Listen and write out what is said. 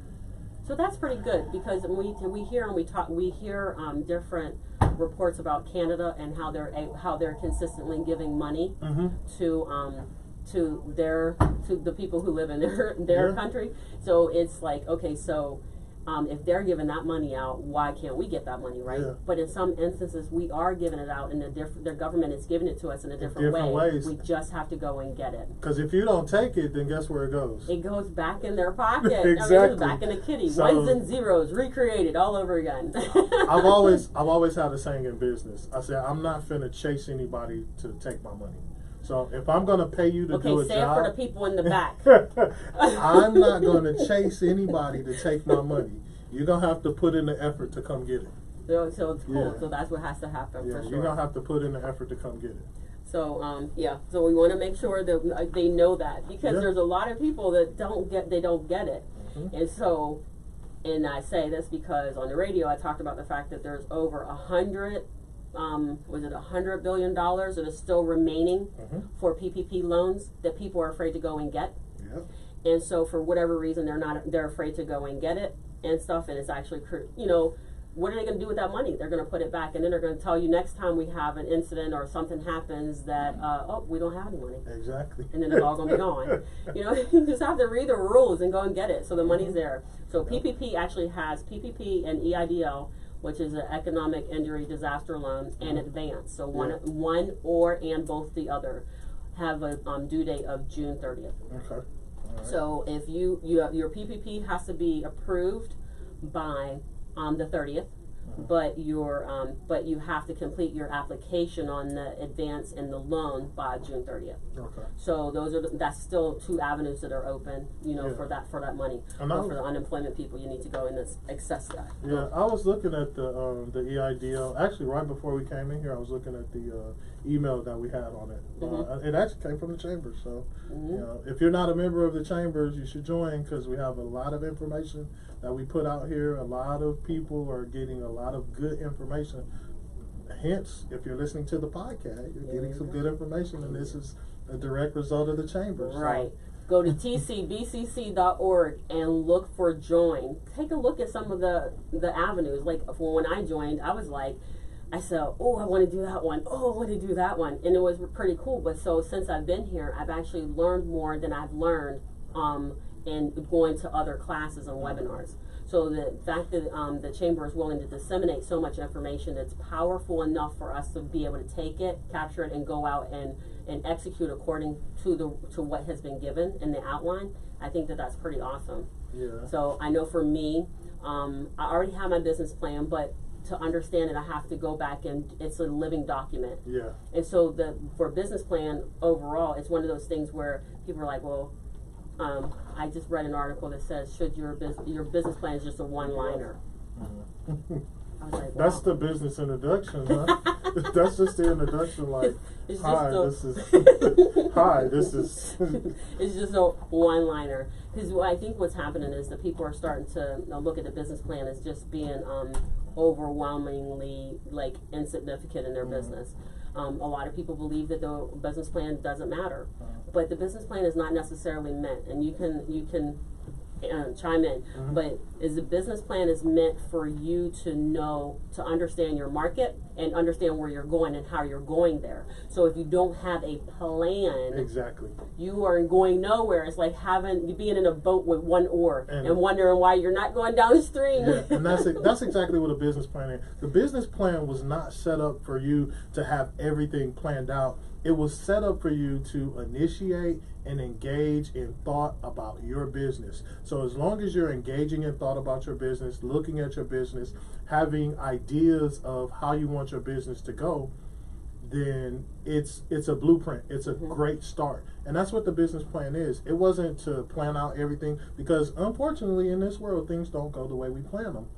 So that's pretty good because we we hear and we talk we hear um, different reports about Canada and how they're how they're consistently giving money mhm. to um, to their to the people who live in their their Yeah. country. So it's like okay, so um, if they're giving that money out, why can't we get that money, right? Yeah. But in some instances, we are giving it out, and the diff- their government is giving it to us in a different, different way. ways. We just have to go and get it. because if you don't take it, then guess where it goes? It goes back in their pocket. I mean, Exactly. back in the kitty. So- Ones and zeros, recreated all over again. I've always I've always had a saying in business. I said I'm not finna chase anybody to take my money. So if I'm gonna pay you to okay, do a say job, it for the people in the back. I'm not gonna chase anybody to take my money. You're gonna have to put in the effort to come get it. So, so it's cool. Yeah. So that's what has to happen Yeah, for you're gonna have to put in the effort to come get it. So um, yeah, so we want to make sure that uh, they know that because Yeah. there's a lot of people that don't get they don't get it, Mhm. and so, and I say this because on the radio I talked about the fact that there's over a hundred, um, was it a hundred billion dollars that is still remaining Mhm. for PPP loans that people are afraid to go and get, Yep. and so for whatever reason they're not they're afraid to go and get it and stuff, and it's actually cr- you know. What are they going to do with that money? They're going to put it back, and then they're going to tell you next time we have an incident or something happens that uh, oh we don't have any money Exactly. and then it's all gonna be gone. You know, you just have to read the rules and go and get it. So the money's there. So PPP actually has PPP and EIDL, which is an economic injury disaster loan, and advance. So one, one or and both the other have a um, due date of June thirtieth. Okay. So if you, you your PPP has to be approved by um, the 30th, but your um, but you have to complete your application on the advance and the loan by June 30th. Okay. So those are the, that's still two avenues that are open, you know, Yeah. for that for that money. And I for the unemployment people, you need to go and as- access that. Yeah, I was looking at the um, the EIDL. Actually, right before we came in here, I was looking at the uh, email that we had on it. Uh, Mhm. it actually came from the chambers. So, Mhm. you know, if you're not a member of the chambers, you should join because we have a lot of information that we put out here. A lot of people are getting a lot of good information. Hence, if you're listening to the podcast, you're getting some good information, and this is a direct result of the chambers. So, Right. Go to tcbcc.org and look for join. Take a look at some of the the avenues. Like for when I joined, I was like, I said, oh, I want to do that one. Oh, I want to do that one, and it was pretty cool. But so since I've been here, I've actually learned more than I've learned um, in going to other classes and webinars. So the fact that um, the chamber is willing to disseminate so much information that's powerful enough for us to be able to take it, capture it, and go out and, and execute according to the to what has been given in the outline, I think that that's pretty awesome. Yeah. So I know for me, um, I already have my business plan, but to understand it, I have to go back and it's a living document. Yeah. And so the for business plan overall, it's one of those things where people are like, well, um, I just read an article that says should your business your business plan is just a one liner. I was like, That's wow. the business introduction, huh? That's just the introduction. Like, It's just hi, a- this is hi, this is it's just a one liner. Because I think what's happening is that people are starting to you know, look at the business plan as just being um, overwhelmingly like insignificant in their business. Um, a lot of people believe that the business plan doesn't matter, but the business plan is not necessarily meant. And you can you can uh, chime in, Mhm. but is the business plan is meant for you to know to understand your market and understand where you're going and how you're going there. So if you don't have a plan, exactly. you are going nowhere. It's like having you being in a boat with one oar And- and, wondering why you're not going down the stream. Yeah, and that's it, that's exactly what a business plan is. The business plan was not set up for you to have everything planned out. It was set up for you to initiate and engage in thought about your business. So as long as you're engaging in thought about your business, looking at your business, having ideas of how you want your business to go, then it's it's a blueprint. It's a mm-hmm. great start. And that's what the business plan is. It wasn't to plan out everything because unfortunately in this world things don't go the way we plan them.